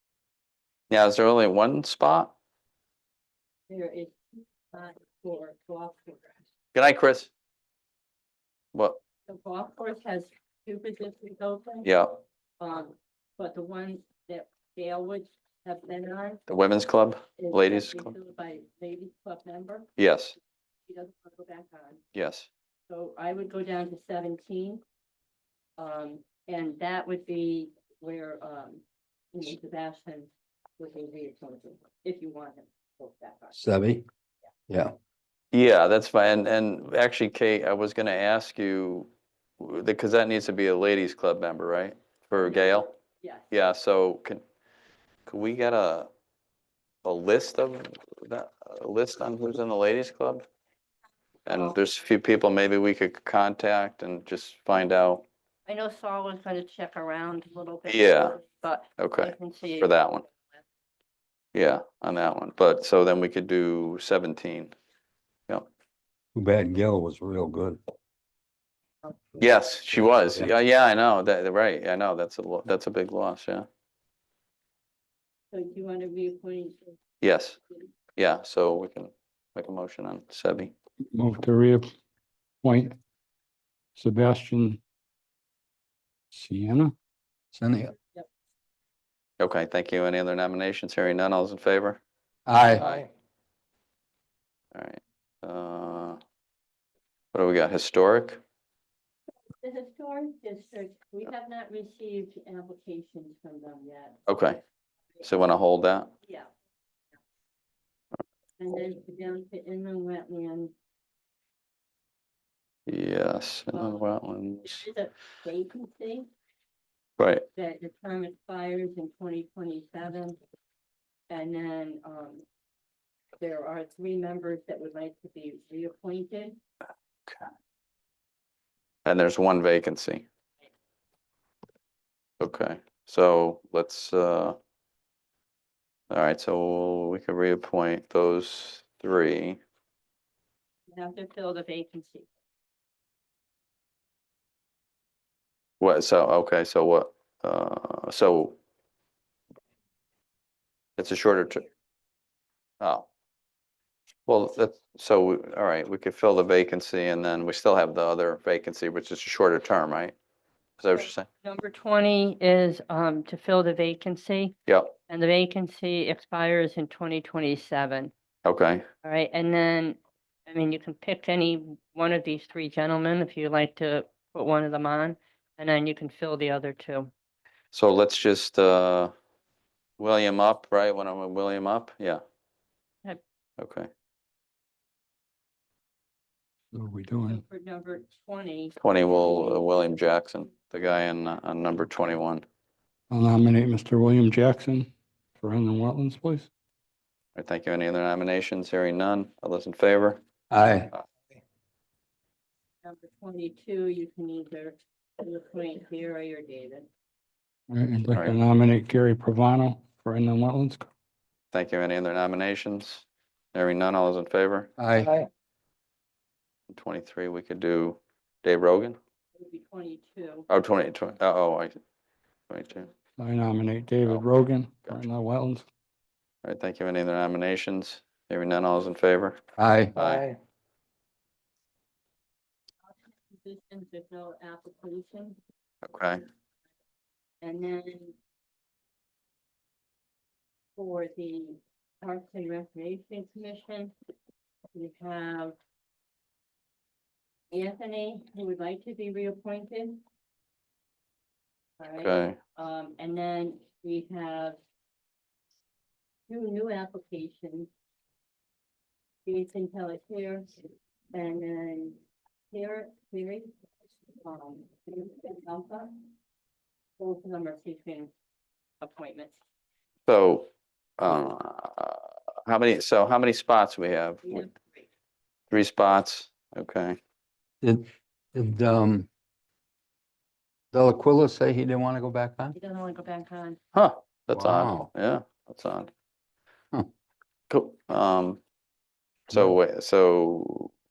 Yeah, is there only one spot? There is two spots for golf course. Good night, Chris. What, The golf course has two positions open. yeah, Um, but the one that Gail would have been on. the women's club? is Ladies currently club. filled By ladies club member, Yes, she doesn't want to go back on. yes. So I would go down to seventeen. Um, and that would be where, um, you know, Sebastian would be reappointed, if you want him. to go back on. Sebby? Yeah, Yeah, that's fine. And, and actually, Kate, I was gonna ask you, w- because that needs to be a ladies' club member, right? For Gail? Yes, Yeah, so can, could we get a, a list of, that a list on who's in the ladies' club? Well- And there's a few people maybe we could contact and just find out, I know Saul was gonna check around a little bit. Yeah. But I okay, can see. for that one. yeah, on that one. But, so then we could do seventeen. too bad Gil was real good. Um, Yes, she was. Yeah. Yeah, yeah, I know. That, right, I know. That's a, lo- that's a big loss, yeah. So do you want to reappoint? Yes, yeah, so we can make a motion on Sebi. Move to reappoint Sebastian Sienna. Cindy, Okay, thank you. Any other nominations? Hearing none, all's in favor? aye, Aye. All right, uh, what do we got? Historic? The historic district, we have not received applications from them yet. Okay, so want to hold that? Yeah. And then down to inland wetlands, Yes, uh, Um, wetlands, there is a vacancy. right, that the term expires in twenty twenty-seven. And then, um, there are three members that would like to be reappointed. and there's one vacancy. Okay, so let's, uh, all right, so we can reappoint those three. You have to fill the vacancy. What, so, okay, so what, uh, so it's a shorter term. Oh. Well, that's so, we- all right, we could fill the vacancy and then we still have the other vacancy, which is a shorter term, right? Is that what you're Right. saying? Number twenty is, um, to fill the vacancy, Yep, and the vacancy expires in twenty twenty-seven. okay, All right, and then, I mean, you can pick any one of these three gentlemen if you like to put one of them on, and then you can fill the other two. so let's just, uh, William up, right, when I'm with William up, yeah. Yep. Okay, What are we doing? For number twenty, twenty will, uh, William Jackson, the guy in, uh, on number twenty-one. I'll nominate Mr. William Jackson for inland wetlands, please. All right, thank you. Any other nominations? Hearing none. All those in favor? aye, Number twenty-two, you can either appoint Gary or David. All right, I'd like to Alright. nominate Gary Provano for inland wetlands. Thank you. Any other nominations? Hearing none. All those in favor? aye, Twenty-three, we could do Dave Rogan. It would be twenty-two. Oh, 20 20 uh, oh, I, twenty-two. All I nominate David Oh, Rogan for gotcha. inland wetlands. right, thank you. Any other nominations? Hearing none. All those in favor? aye, Aye. Positions, there's no application, Okay, and then for the Parks and Recreation Commission, we have Anthony, who would like to be reappointed. All right. okay. Um, and then we have two new applications. Jason Pelletier and then Sarah Cleary. um, and Alpha. Both of them are seeking appointments. So, uh, how many, so how many spots we have? We have three. Three spots? Okay. did, did, um. Delaquila say he didn't want to go back on? He doesn't want to go back on. Huh, that's odd. Wow. Yeah, that's odd. Huh. Hmm. Cool. Um, so, wait, so